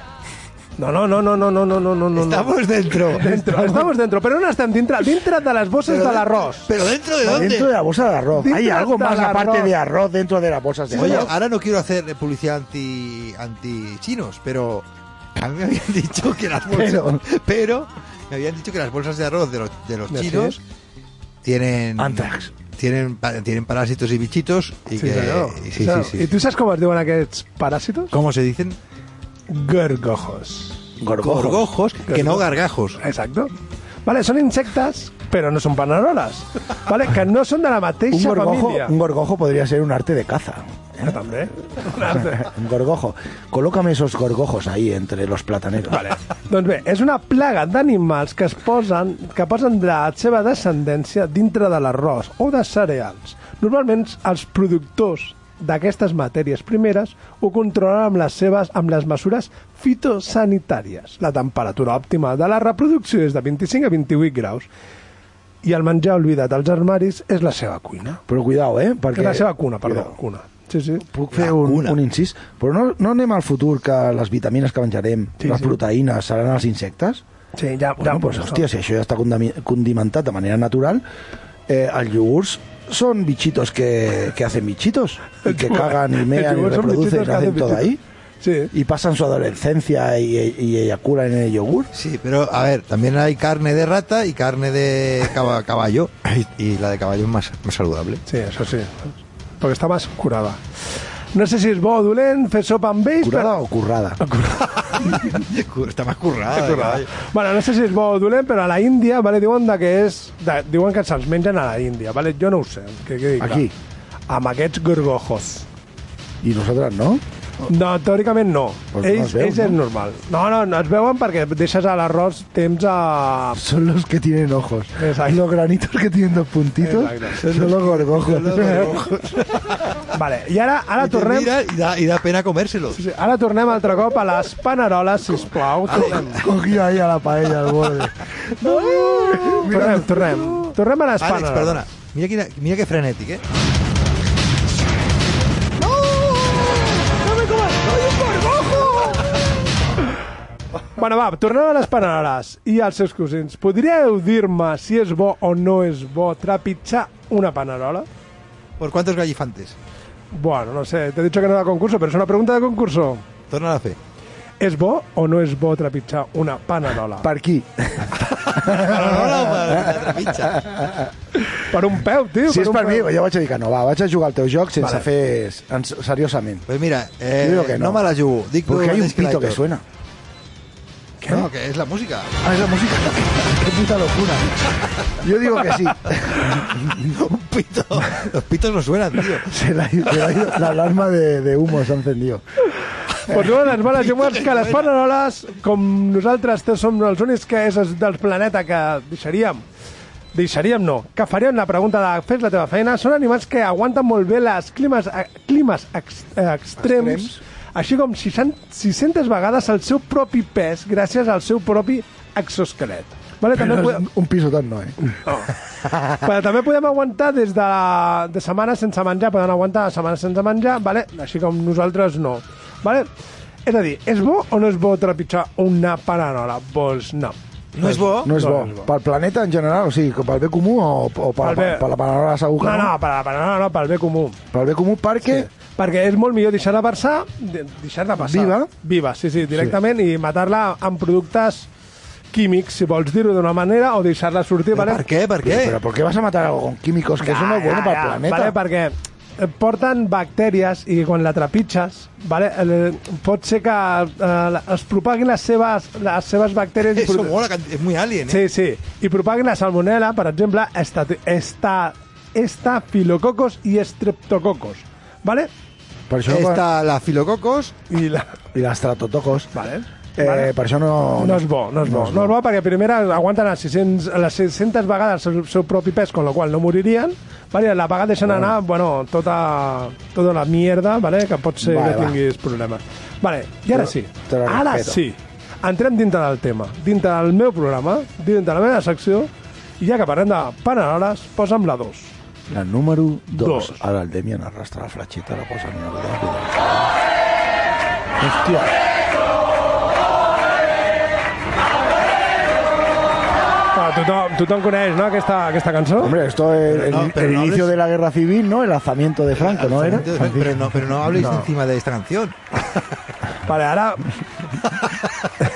No, no, no, no, no, no, no, no, no, no. Estamos dentro. Dentro, estamos dentro, però on estem dintre? Dintre de les bosses de l'arròs. ¿Pero dentro de dónde? Dentro de la bolsa de arroz. Dentro Hay algo hasta más el aparte arroz. de arroz dentro de las bolsas de Oye, arroz. ahora no quiero hacer publicidad anti anti chinos, pero a mí me habían dicho que las bolsas, pero, Pero- me habían dicho que las bolsas de arroz de los, de los ¿De chinos tienen Antrax. tienen pa- tienen parásitos y bichitos y que senyor. y sí, Claro. sí, I sí. tu saps com es diuen aquests paràsitos? ¿Cómo se dicen? Gorgojos. Gorgojos. Gorgojos, que no gargajos. Exacto. Vale, són insectes, però no són paneroles. Vale, que no són de la Un mateixa gorgojo, família. un gorgojo podría ser un arte de caza. ¿eh? Ah, també. Un altre. Un gorgojo. Colócame esos gorgojos ahí entre los plataneros. Vale. doncs bé, és una plaga d'animals que es posen, que posen la seva descendència dintre de l'arròs o de cereals. Normalment els productors d'aquestes matèries primeres ho controlen amb les seves amb les mesures fitosanitàries. La temperatura òptima de la reproducció és de 25 a 28 graus i el menjar oblidat als armaris és la seva cuina. Però cuidao, eh? Perquè... La seva cuna, perdó, cuna. Sí, sí. Puc fer un, un incís? Però no, no anem al futur que les vitamines que menjarem, Sí, sí, les sí. sí. proteïnes, seran els insectes? Sí, ja, Bueno, ja ja, pues, hòstia, si això ja està condami- condimentat de manera natural, eh, els iogurts són bichitos que, que hacen bichitos y que cagan y mean y Son reproducen bichitos y que hacen hacen todo ahí Sí. y pasan su adolescencia y, y eyaculan en el yogur. Sí, pero a ver, también hay carne de rata y carne de caba- caballo. Y la de caballo es más, más saludable. Sí, eso sí. Porque está más curada. No sé si és bo o dolent fer sopa amb ells, ¿Curada o currada? Está más currada. de caballo. Bueno, no sé si és bo o dolent, però a la Índia, vale, diuen de que és... De, diuen que se'ls mengen a la Índia, vale? Jo no ho sé, que quedi clar. Aquí. Amb aquests gorgojos. Y nosotras no. No, teòricament no. Pues no ells, es veu, ells és no? normal. No, no, no es veuen perquè deixes a l'arròs temps a... Son los que tienen ojos. Exacto. Los granitos que tienen dos puntitos Exacto. son los gorgojos. Vale, i ara, ara Y te tornem... mira y da, y da pena comérselos. Sí, Ara tornem altre cop a les paneroles, sisplau. Ah, Tornem, Cogido ahí a la paella al borde. tornem, tornem. Tornem a les Alex, paneroles. perdona. Mira que, mira que frenético, ¿eh? Bueno, va, tornem a les paneroles i als seus cosins. Podríeu dir-me si és bo o no és bo trepitjar una panerola? ¿Por cuántos gallifantes? Bueno, no sé, t'he dit que no era concurso, però és una pregunta de concurso. Torna la fe. És bo o no és bo trepitjar una panerola? Per, ¿Para aquí? per un peu, tio. Si és un per mi, peu. jo vaig dir que no, va, vaig a jugar al teu joc sense Vale. vale. fer en- seriosament. Pues mira, eh, Yo digo que no. no. me la llevo. Dick Porque Dugan hay un es que la pito que hizo. suena. No, que es la música. Ah, es la música. Qué puta locura. Yo digo que sí. un pito. Los pitos no suenan, tío. Se la, ha ido- se la ha ido- la alarma de, de humo se ha encendido. Pues no, les males llengues que les paneroles, com nosaltres te- som els únics que és es- del planeta que deixaríem, deixaríem no, que faríem la pregunta de fes la teva feina, són animals que aguanten molt bé les climes, eh, climes ex, eh, extrems, Extrems. així com 600, 600 vegades el seu propi pes gràcies al seu propi exoesquelet. Vale, també Pero podem, es un pisotón no, ¿eh? però també podem aguantar des de, de setmanes sense menjar, poden aguantar setmanes sense menjar, vale? així com nosaltres no. Vale? És a dir, és bo o no és bo trepitjar una paranola? Vols no. No es bo. No es No, bo. no és bo. ¿Para el planeta en general? O sigui, ¿Para el bé comú o, o para, Pel bé- la palabra No, saguca? no, per la paranola no, pel bé comú. Para el bé comú, perquè... Perquè és molt millor deixar-la passar, de- deixar-la passar. Viva? Viva, sí, sí, directament, sí. i matar-la amb productes químics, si vols dir-ho d'una manera, o deixar-la sortir, ¿Pero vale? ¿Por qué? ¿Por qué? ¿Pero por qué vas a matar algo con químicos? Que eso Ah, no es bueno para el planeta. Ah, Vale, perquè eh, porten bactèries i quan la trepitges, vale, eh, pot ser que eh, es propaguin les seves, les seves bactèries... i Eso produ- mola, es muy alien, ¿eh? Sí, sí. I propaguin la salmonella, per exemple, esta, esta, estafilococos i estreptococos. Vale? Per això... Está la filococos. I la... I les tratotocos. Vale. Eh, Vale. Per això no... No és bo, no és bo. No és bo perquè primer aguanten les 600, les 600 vegades el seu propi pes, con lo qual no moririen. Vale, la vegada deixen anar, bueno, tota, tota la mierda, vale, que pot ser Vale, que va. tinguis problemes. Vale, i ara Te- sí. te la Ara respeto. sí. Entrem dintre del tema, dintre del meu programa, dintre de la meva secció, i ja que parlem de paneroles, posa'm la 2. La número 2. Dos. Ahora el Demian arrastra la flachita, la cosa no le da cuidado. Hostia. Ah, tothom, tothom coneix, no?, aquesta, aquesta cançó? Hombre, esto es el, no, el pero no inicio hables- de la guerra civil, ¿no? El alzamiento de Franco, ¿no era? Ah, Entonces, Pero no, pero no habléis encima de esta canción. Vale, ara...